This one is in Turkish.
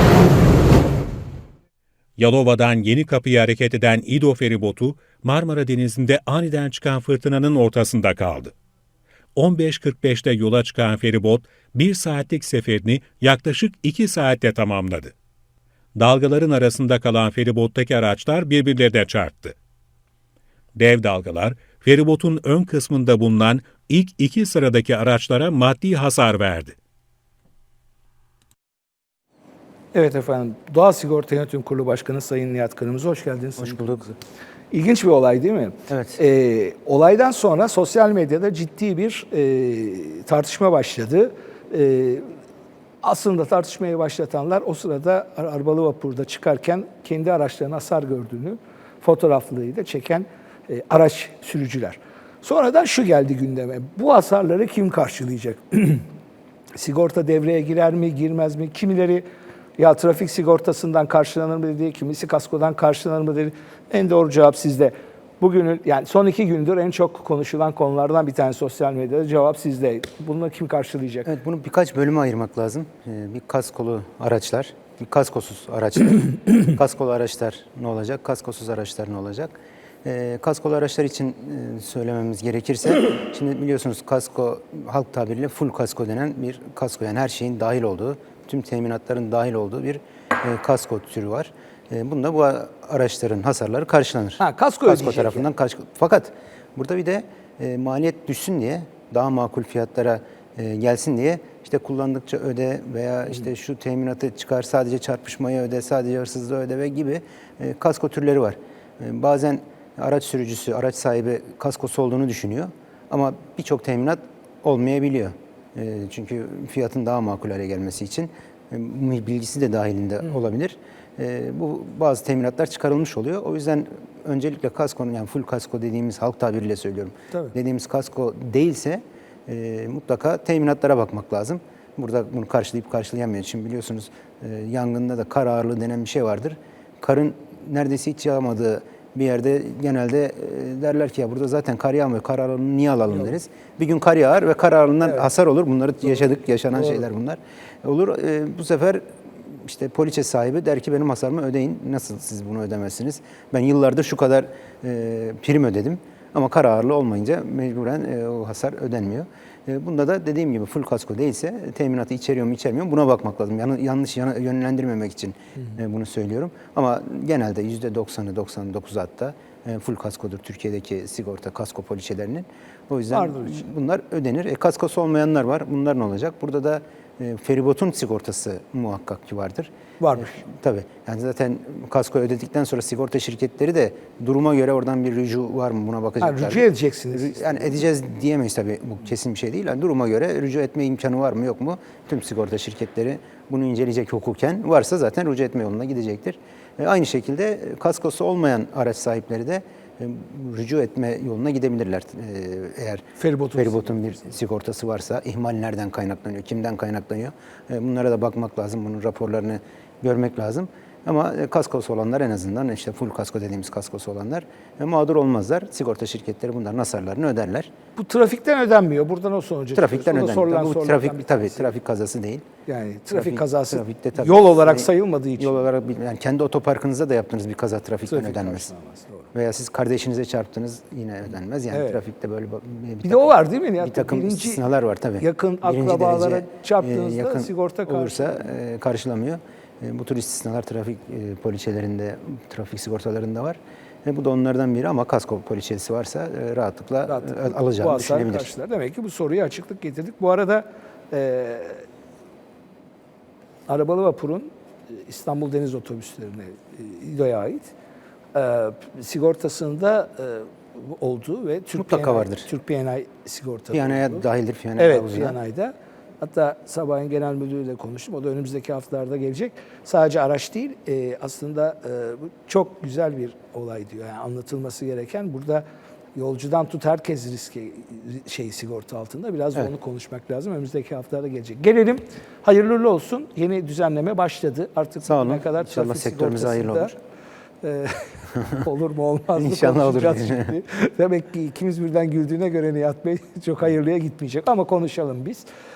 Yalova'dan Yenikapı'ya hareket eden İdo feribotu Marmara Denizi'nde aniden çıkan fırtınanın ortasında kaldı. 15.45'te yola çıkan feribot, bir saatlik seferini yaklaşık 2 saatte tamamladı. Dalgaların arasında kalan feribottaki araçlar birbirlerine çarptı. Dev dalgalar, feribotun ön kısmında bulunan ilk iki sıradaki araçlara maddi hasar verdi. Evet efendim, Doğa Sigorta Yönetim Kurulu Başkanı Sayın Nihat Kırmızı hoş geldiniz. Hoş bulduk. İlginç bir olay değil mi? Evet. Ee, olaydan sonra sosyal medyada ciddi bir e, tartışma başladı. E, aslında tartışmayı başlatanlar o sırada Ar- Arabalı Vapur'da çıkarken kendi araçlarının hasar gördüğünü fotoğraflarıyla çeken e, araç sürücüler. Sonradan şu geldi gündeme. Bu hasarları kim karşılayacak? Sigorta devreye girer mi, girmez mi? Kimileri ya trafik sigortasından karşılanır mı dedi, kimisi kaskodan karşılanır mı dedi. En doğru cevap sizde. Bugünün yani son iki gündür en çok konuşulan konulardan bir tane sosyal medyada cevap sizde. Bunu kim karşılayacak? Evet bunu birkaç bölüme ayırmak lazım. Ee, Bir kaskolu araçlar, bir kaskosuz araçlar. kaskolu araçlar ne olacak, kaskosuz araçlar ne olacak? Ee, kaskolu araçlar için e, söylememiz gerekirse, şimdi biliyorsunuz kasko halk tabiriyle full kasko denen bir kasko yani her şeyin dahil olduğu, tüm teminatların dahil olduğu bir e, kasko türü var. E, bunda bu araçların hasarları karşılanır. Ha, kasko kasko tarafından kaç- Fakat burada bir de e, maliyet düşsün diye daha makul fiyatlara e, gelsin diye işte kullandıkça öde veya işte şu teminatı çıkar sadece çarpışmayı öde, sadece hırsızlığı öde ve gibi e, kasko türleri var. E, bazen araç sürücüsü, araç sahibi kaskosu olduğunu düşünüyor ama birçok teminat olmayabiliyor. E, çünkü fiyatın daha makul hale gelmesi için e, bilgisi de dahilinde olabilir. E, bu bazı teminatlar çıkarılmış oluyor. O yüzden öncelikle kaskonun yani full kasko dediğimiz halk tabiriyle söylüyorum. Tabii. Dediğimiz kasko değilse e, mutlaka teminatlara bakmak lazım. Burada bunu karşılayıp karşılayamıyor. Şimdi biliyorsunuz e, yangında da kar ağırlığı denen bir şey vardır. Karın neredeyse hiç yağmadığı bir yerde genelde e, derler ki ya burada zaten kar yağmıyor, kar ağırlığını niye alalım deriz. Bir gün kar yağar ve kar ağırlığından hasar olur. Bunları yaşadık, yaşanan şeyler bunlar. Olur. E, bu sefer işte poliçe sahibi der ki benim hasarımı ödeyin. Nasıl siz bunu ödemezsiniz? Ben yıllardır şu kadar e, prim ödedim. Ama kara ağırlığı olmayınca mecburen e, o hasar ödenmiyor. E, bunda da dediğim gibi full kasko değilse teminatı içeriyor mu içermiyor mu buna bakmak lazım. Yani yanlış yana- yönlendirmemek için e, bunu söylüyorum. Ama genelde %90'ı 99'u hatta e, full kaskodur Türkiye'deki sigorta kasko poliçelerinin. O yüzden Vardır bunlar ödenir. E, kaskosu olmayanlar var. Bunlar ne olacak? Burada da e, feribotun sigortası muhakkak ki vardır. Varmış. E, tabii. Yani zaten kasko ödedikten sonra sigorta şirketleri de duruma göre oradan bir rücu var mı buna Ha, bakacaklar. rücu edeceksiniz. Yani edeceğiz diyemeyiz tabii. Bu kesin bir şey değil. Yani duruma göre rücu etme imkanı var mı yok mu? Tüm sigorta şirketleri bunu inceleyecek hukuken. Varsa zaten rücu etme yoluna gidecektir. E, aynı şekilde kaskosu olmayan araç sahipleri de rücu etme yoluna gidebilirler. E, eğer Feribotun feribotun bir sigortası varsa ihmal nereden kaynaklanıyor, kimden kaynaklanıyor? E, bunlara da bakmak lazım. Bunun raporlarını görmek lazım. Ama e, kaskosu olanlar en azından işte full kasko dediğimiz kaskosu olanlar e, mağdur olmazlar. Sigorta şirketleri bunların hasarlarını öderler. Bu trafikten ödenmiyor. Buradan o sonuca Trafikten ödenmiyor. sorulan Bu bir trafik tabii trafik kazası değil. Yani trafik, kazası trafikte tabii. yol olarak Yani sayılmadığı için. Yol olarak bir- yani kendi otoparkınızda da yaptığınız bir kaza trafikten Trafik ödenmez. Veya siz kardeşinize çarptınız yine ödenmez. Yani Evet. trafikte böyle bir, Bir de o var değil mi? Bir Yani takım birinci istisnalar var tabii. yakın Birinci akrabalara derece, çarptığınızda sigorta olursa e, karşılamıyor. E, bu tür istisnalar trafik e, poliçelerinde, trafik sigortalarında var. E, bu da onlardan biri ama kasko poliçesi varsa e, rahatlıkla, Rahatlıkla e, alacağını bu düşünebilir. karşılar. Demek ki bu soruya açıklık getirdik. Bu arada e, arabalı vapurun e, İstanbul Deniz Otobüslerine İDO'ya ait e, sigortasında e, olduğu ve Türk Mutlaka PNI vardır. Türk PNI sigortası. Fiyana'ya olduğu. dahildir. Fiyana Evet, havuzuna. Hatta sabahın genel müdürüyle konuştum. O da önümüzdeki haftalarda gelecek. Sadece araç değil, e, aslında e, bu çok güzel bir olay diyor. Yani anlatılması gereken. Burada yolcudan tut herkes riske şey sigorta altında. Biraz Evet. onu konuşmak lazım. Önümüzdeki haftalarda gelecek. Gelelim. Hayırlı olsun. Yeni düzenleme başladı. Artık Sağ olun. ne kadar İnşallah trafik sektörümüze hayırlı sigortasında, e, olur mu olmaz mı İnşallah olur. şimdi. Demek ki ikimiz birden güldüğüne göre Nihat Bey çok hayırlıya gitmeyecek ama konuşalım biz.